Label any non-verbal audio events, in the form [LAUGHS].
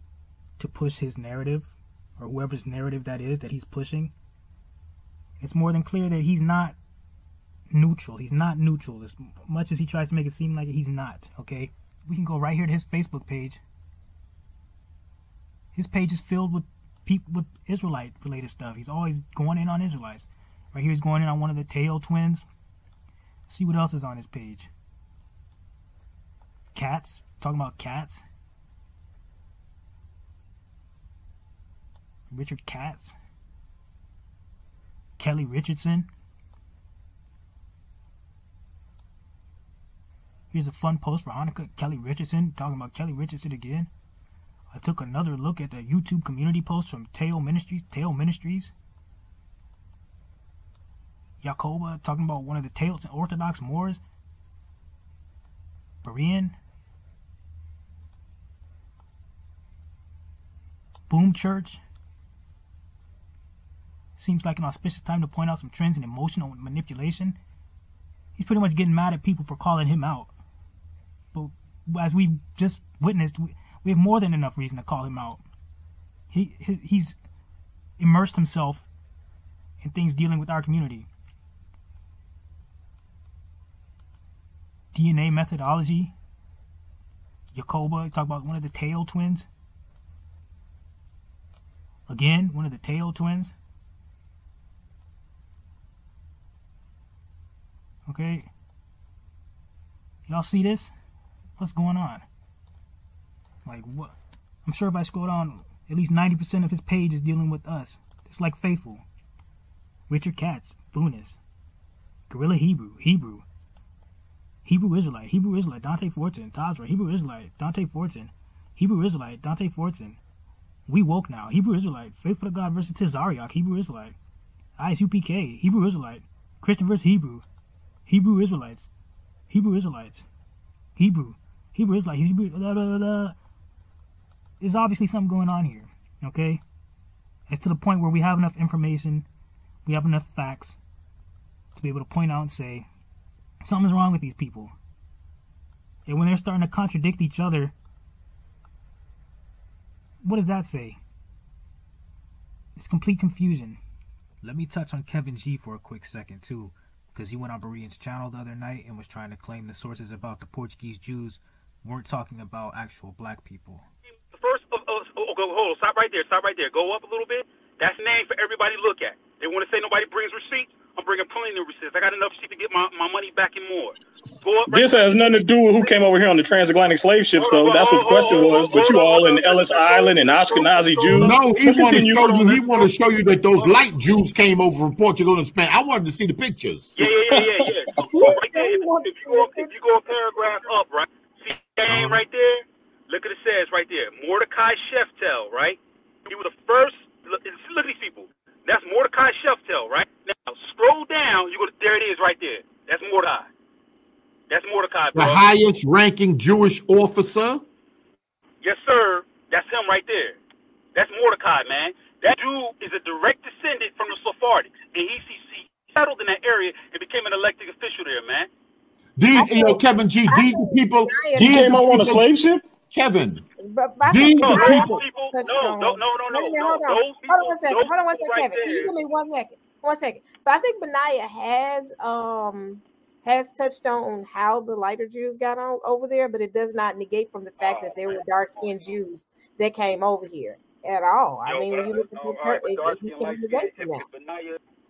to push his narrative or whoever's narrative that is that he's pushing. It's more than clear that he's not neutral. He's not neutral as much as he tries to make it seem like he's not, okay? We can go right here to his Facebook page. His page is filled with people with Israelite related stuff. He's always going in on Israelites. Right here, he's going in on one of the Te'o twins. see what else is on his page. Cats. Talking about cats. Richard Katz. Kelly Richardson. Here's a fun post for Hanukkah. Kelly Richardson. Talking about Kelly Richardson again. I took another look at the YouTube community post from Tail Ministries. Tail Ministries. Yakoba talking about one of the Te'o Orthodox Moors. Berean. Boom Church. Seems like an auspicious time to point out some trends in emotional manipulation. He's pretty much getting mad at people for calling him out. As we just witnessed, we, we have more than enough reason to call him out. He, he he's immersed himself in things dealing with our community. DNA methodology. Yakoba, talk about one of the tail twins. Again, one of the tail twins. Okay. Y'all see this? What's going on? Like what? I'm sure if I scroll down, at least 90% of his page is dealing with us. It's like Faithful, Richard Katz, Funes, Gorilla Hebrew, Hebrew, Hebrew Israelite, Hebrew Israelite, Dante Fortson, Tazarah, Hebrew Israelite, Dante Fortson, Hebrew Israelite, Dante Fortson. We woke now, Hebrew Israelite, Faithful to God versus Tazarah, Hebrew Israelite, ISUPK, Hebrew Israelite, Christian versus Hebrew, Hebrew Israelites, Hebrew Israelites, Hebrew, Hebrew Israelites, Hebrew. Blah, blah, blah. There's obviously something going on here. Okay, it's to the point where we have enough information, we have enough facts to be able to point out and say something's wrong with these people. And when they're starting to contradict each other, what does that say? It's complete confusion. Let me touch on Kevin G for a quick second too, because he went on Berean's channel the other night and was trying to claim the sources about the Portuguese Jews weren't talking about actual black people. First, oh, oh, oh, go, hold on, stop right there, stop right there. Go up a little bit. That's name for everybody to look at. They want to say nobody brings receipts. I'm bringing plenty of receipts. I got enough receipts to get my, my money back and more. Go up right this has nothing to do with who came over here on the transatlantic slave ships, though. That's what the question was. But you all in Ellis Island and Ashkenazi Jews. No, he wanted to show you. He wanted to show you that those light Jews came over from Portugal and Spain. I wanted to see the pictures. Yeah, yeah, yeah, yeah. yeah. [LAUGHS] right there, if, if, you go, if you go a paragraph up, right? Name uh-huh. right there? Look at it says right there. Mordecai Sheftall, right? He was the first. Look, look at these people. That's Mordecai Sheftall, right? Now scroll down. You go. There it is, right there. That's Mordecai. That's Mordecai. Bro. The highest ranking Jewish officer. Yes, sir. That's him right there. That's Mordecai, man. That dude is a direct descendant from the Sephardics, and he, he settled in that area and became an elected official there, man. These, you know, Kevin G. These people. He came over on a slave ship. Kevin. But, but these no, people. people no, no, no, no, no. Minute, hold on. Hold on one second. Hold on one second, right Kevin. There. Can you give me one second? One second. So I think Benaiah has um has touched on how the lighter Jews got on over there, but it does not negate from the fact that there were dark skinned Jews that came over here at all. I mean, when you look at the right, it, you can negate from that.